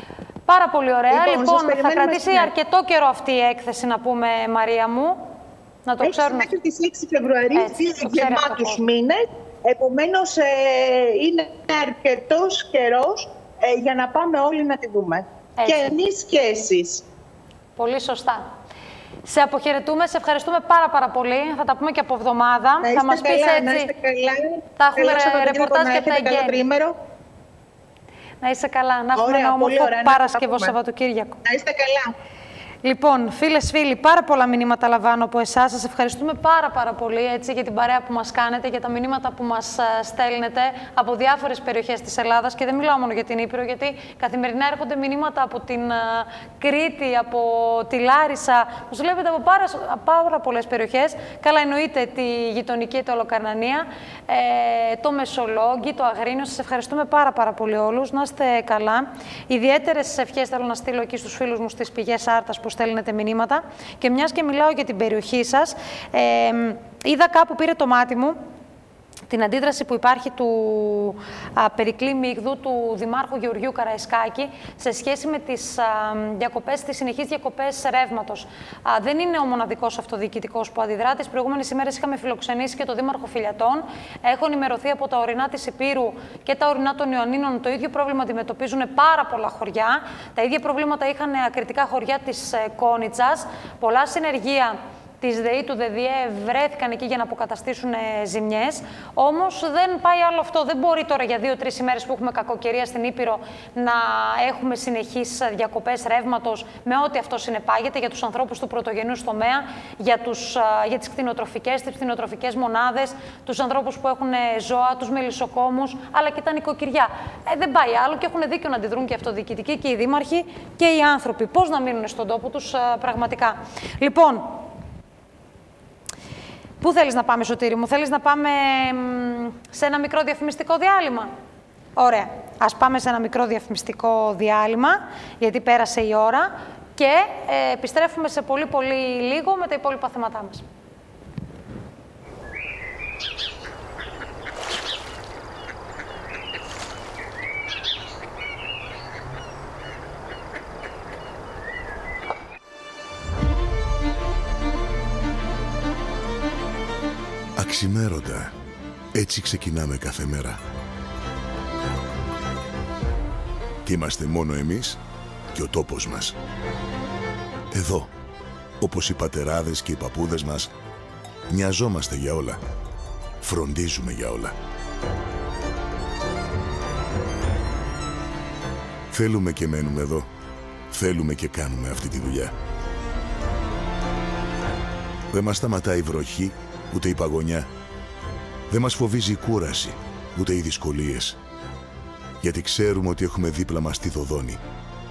Πάρα πολύ ωραία. Λοιπόν, λοιπόν θα κρατήσει αρκετό καιρό αυτή η έκθεση, να πούμε, Μαρία μου. Να το ξέρουμε. μέχρι τις 6 Φεβρουαρίου, δύο γεμάτους μήνες. Επομένως, ε, είναι αρκετός καιρός ε, για να πάμε όλοι να τη δούμε. Και εμείς και εσείς. Πολύ σωστά. Σε αποχαιρετούμε, σε ευχαριστούμε πάρα πάρα πολύ. Θα τα πούμε και από εβδομάδα. Να θα μας πεις έτσι. Να είστε καλά. Θα έχουμε ρεπορτάζ και τα εγγένεια. Να είστε καλά. Να έχουμε ένα όμορφο Παρασκευό Σαββατοκύριακο. Να είστε καλά. Λοιπόν, φίλες, φίλοι, πάρα πολλά μηνύματα λαμβάνω από εσάς. Σας ευχαριστούμε πάρα, πάρα πολύ έτσι, για την παρέα που μας κάνετε, για τα μηνύματα που μας ε, στέλνετε από διάφορες περιοχές της Ελλάδας. Και δεν μιλάω μόνο για την Ήπειρο, γιατί καθημερινά έρχονται μηνύματα από την uh, Κρήτη, από τη Λάρισα. Μας βλέπετε από πάρα, πάρα πολλές περιοχές. Καλά, εννοείται τη γειτονική, το Ολοκαρνανία, ε, το Μεσολόγγι, το Αγρίνιο. Σας ευχαριστούμε πάρα, πάρα πολύ όλους. Να είστε καλά. Ιδιαίτερες ευχές θέλω να στείλω εκεί στους φίλους μου στις πηγές Άρτας που στέλνετε μηνύματα. Και μιας και μιλάω για την περιοχή σας, ε, είδα κάπου πήρε το μάτι μου την αντίδραση που υπάρχει του α, Περικλή Μίγδου, του Δημάρχου Γεωργίου Καραϊσκάκη, σε σχέση με τις, α, διακοπές, τις συνεχείς διακοπές ρεύματος. δεν είναι ο μοναδικός αυτοδιοικητικός που αντιδρά. Τις προηγούμενες ημέρες είχαμε φιλοξενήσει και το Δήμαρχο Φιλιατών. Έχω ενημερωθεί από τα ορεινά της Υπήρου και τα ορεινά των Ιωαννίνων. Το ίδιο πρόβλημα αντιμετωπίζουν πάρα πολλά χωριά. Τα ίδια προβλήματα είχαν ακριτικά χωριά της ε, Κόνιτσας. Πολλά συνεργεία τη ΔΕΗ του ΔΕΔΙΕ βρέθηκαν εκεί για να αποκαταστήσουν ε, ζημιές. Όμως δεν πάει άλλο αυτό. Δεν μπορεί τώρα για δύο-τρεις ημέρες που έχουμε κακοκαιρία στην Ήπειρο να έχουμε συνεχείς διακοπές ρεύματος με ό,τι αυτό συνεπάγεται για τους ανθρώπους του πρωτογενούς τομέα, για, τους, για τις κτηνοτροφικές, τις κτηνοτροφικές μονάδες, τους ανθρώπους που έχουν ε, ζώα, τους μελισσοκόμους, αλλά και τα νοικοκυριά. Ε, δεν πάει άλλο και έχουν δίκιο να αντιδρούν και αυτοδιοικητικοί και οι δήμαρχοι και οι άνθρωποι. Πώς να μείνουν στον τόπο τους πραγματικά. Λοιπόν, Πού θέλεις να πάμε, Σωτήρη μου, θέλεις να πάμε σε ένα μικρό διαφημιστικό διάλειμμα; Ωραία. Ας πάμε σε ένα μικρό διαφημιστικό διάλειμμα, γιατί πέρασε η ώρα και ε, επιστρέφουμε σε πολύ πολύ λίγο με τα υπόλοιπα θέματά μας. Αξιμέρωτα. Έτσι ξεκινάμε κάθε μέρα. Και είμαστε μόνο εμείς και ο τόπος μας. Εδώ, όπως οι πατεράδες και οι παππούδες μας, νοιαζόμαστε για όλα. Φροντίζουμε για όλα. Θέλουμε και μένουμε εδώ. Θέλουμε και κάνουμε αυτή τη δουλειά. Δεν μας σταματάει η βροχή ούτε η παγωνιά. Δεν μας φοβίζει η κούραση, ούτε οι δυσκολίες. Γιατί ξέρουμε ότι έχουμε δίπλα μας τη Δοδόνη